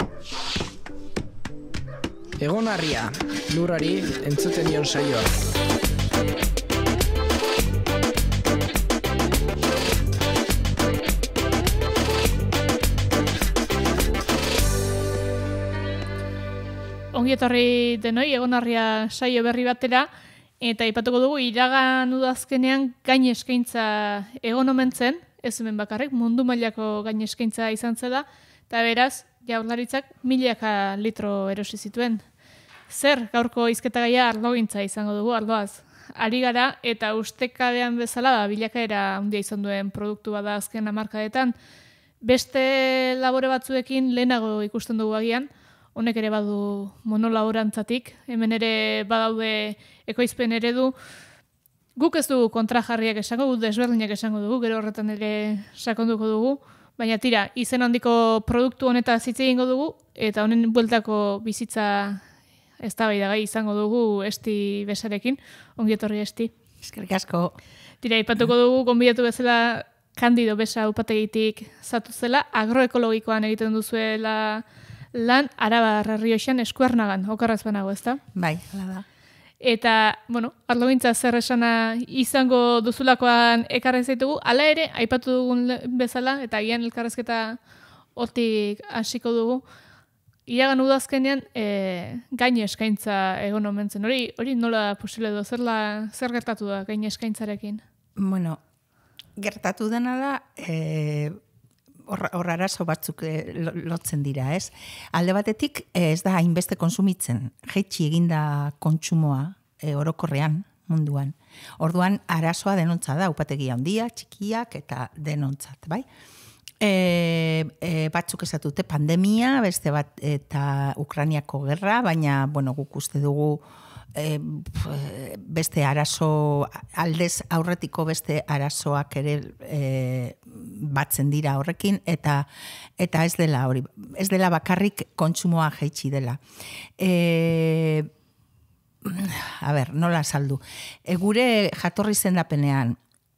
Egon harria, lurrari entzuten nion saioa. Ongi etorri denoi, egonarria saio berri batera, eta aipatuko dugu iragan udazkenean gain eskaintza egon omen zen, ez hemen bakarrik, mundu mailako gain eskaintza izan zela, eta beraz, jaurlaritzak milaka litro erosi zituen. Zer, gaurko izketa gaia arlogintza izango dugu, arloaz. Ari gara, eta ustekabean bezala, ba, bilakaera handia izan duen produktu bada azken amarkadetan, beste labore batzuekin lehenago ikusten dugu agian, honek ere badu monolaborantzatik, hemen ere badaude ekoizpen eredu, guk ez dugu kontrajarriak esango, guk desberdinak esango dugu, gero horretan ere sakonduko dugu, baina tira, izen handiko produktu honetaz hitz egingo dugu, eta honen bueltako bizitza ez da gai izango dugu esti besarekin, ongi etorri esti. Eskerrik asko. Tira, ipatuko dugu, gonbidatu bezala kandido besa upategitik zatu zela, agroekologikoan egiten duzuela lan araba rarrioxan eskuernagan, okarraz banago, ezta? Bai, hala da. Eta, bueno, arlogintza zer esana izango duzulakoan ekarren zaitugu, ala ere, aipatu dugun bezala, eta gian elkarrezketa hortik hasiko dugu, Iragan udazkenean e, gain eskaintza egon omen zen. Hori, hori nola posible du, zer, la, zer gertatu da gain eskaintzarekin? Bueno, gertatu dena da, e, hor hor arazo batzuk e, lo- lotzen dira, ez? Alde batetik e, ez da hainbeste konsumitzen, jetxi eginda kontsumoa e, orokorrean munduan. Orduan arazoa denontza da, upategia handia, txikiak eta denontzat, bai? E, e, batzuk esatute pandemia, beste bat eta Ukrainiako gerra, baina bueno, guk uste dugu e, beste arazo, aldez aurretiko beste arazoak ere e, batzen dira horrekin, eta eta ez dela hori, ez dela bakarrik kontsumoa jaitsi dela. E, a ber, nola saldu. E, gure jatorri zendapenean,